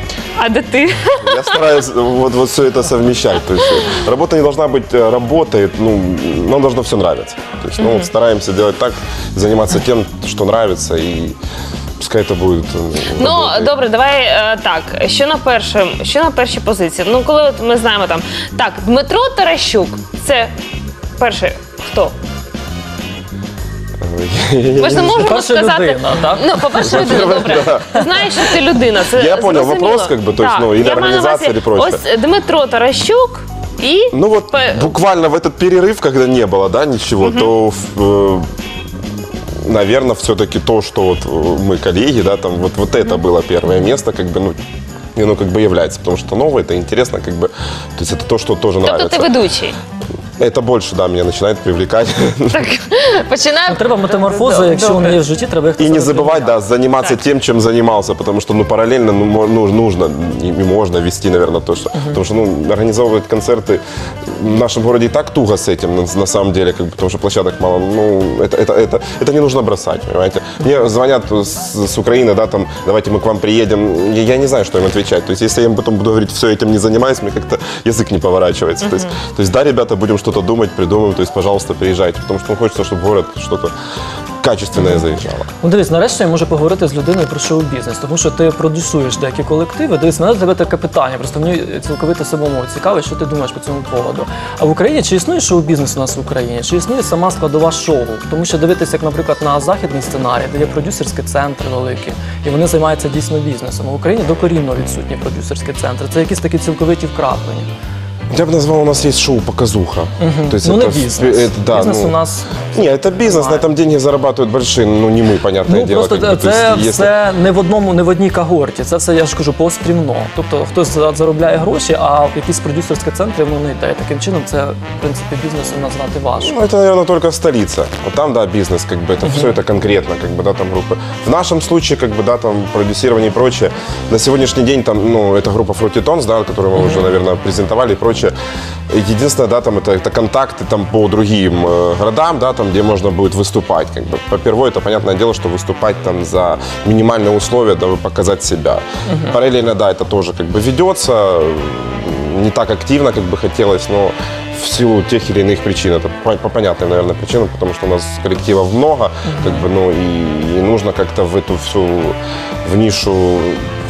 А де ти? Я стараюсь все це совмещать. Э, робота не должна бути э, роботою, ну, нам должно все подобатися. То есть, ну, mm-hmm. так, займатися тим, що подобається. и пускай это будет. Э, ну добре, давай е, так. Що на перше, що на першій позиції? Ну, коли от ми знаємо там так, Дмитро Таращук, це перше, хто? Ми ж не можемо сказати. Ну, по-перше, людина, добре. Знаєш, що це людина. Я понял вопрос, как бы, то есть, організація ну, і или прочее. Ось Дмитро Таращук і Ну вот буквально в этот перерыв, когда не было, да, ничего, то в- э, наверное, все-таки то, что вот э, мы коллеги, да, там вот, вот это было первое место, как бы, ну, оно как бы является, потому что новое, это интересно, как бы, то есть это то, что тоже нравится. нравится. ты ведучий. Это больше, да, меня начинает привлекать. Так, починаємо. Треба метаморфозу, якщо Добре. він є в житті, треба їх І не забувати да, заниматься тем, чем занимался, потому что ну, параллельно ну, ну нужно и можно вести, наверное, то, что, потому что ну, организовывать концерты в нашому місті так туго с этим на, самом деле, потому что площадок мало, ну, это, это, это, это не нужно бросать, понимаете? Мне звонят с, Украины, да, там, давайте мы к вам приедем, я, не знаю, что им отвечать, то есть, если я им потом буду говорить, все, этим не занимаюсь, мне как-то язык не поворачивается, то есть, то есть да, ребята, будем что что-то думать, придумаем, то есть, пожалуйста, приезжайте, потому что ну, хочется, чтобы город что-то качественное заезжало. Ну дивись, нарешті я можу поговорити з людиною про шоу-бізнес, тому що ти продюсуєш деякі колективи. Дивись, мене до тебе таке питання. Просто мені цілковито самому цікаво, що ти думаєш по цьому поводу. А в Україні чи існує шоу-бізнес у нас в Україні? Чи існує сама складова шоу? Тому що дивитися, як, наприклад, на західний сценарій, де є продюсерські центри великі, і вони займаються дійсно бізнесом. А в Україні докорінно відсутні продюсерські центри. Це якісь такі цілковиті вкраплення. Я бы назвал, у нас есть шоу «Показуха». Угу. То есть ну, это, не бизнес. Это, е, да, бизнес ну, у нас... Нет, это бизнес, на этом деньги зарабатывают большие, ну не мы, понятное ну, дело. Просто как це, це есть, все не в одному, не в одній когорті. Це все, я ж кажу, пострімно. Тобто хтось заробляє гроші, а в якісь продюсерські центри воно не йде. Таким чином це, в принципі, бізнесом назвати важко. Ну, это, наверное, только столица. Вот там, да, бизнес, как бы, это все это конкретно, как бы, да, там группы. В нашем случае, как бы, да, там, продюсирование и прочее. На сегодняшний день, там, ну, это группа Fruity Tones, да, которую мы угу. уже, наверное, презентовали и прочее. Единственное, да, там, это, это контакты, там, по другим э, городам, да, там, где можно будет выступать, как бы. Попервой, это понятное дело, что выступать там за минимальные условия, дабы показать себя. Параллельно, да, это тоже, как бы, ведется, не так активно, как бы хотелось, но в силу тех или иных причин. Это по, по понятным, наверное, причинам, потому что у нас коллективов много, как бы, ну, и, и нужно как-то в эту всю, в нишу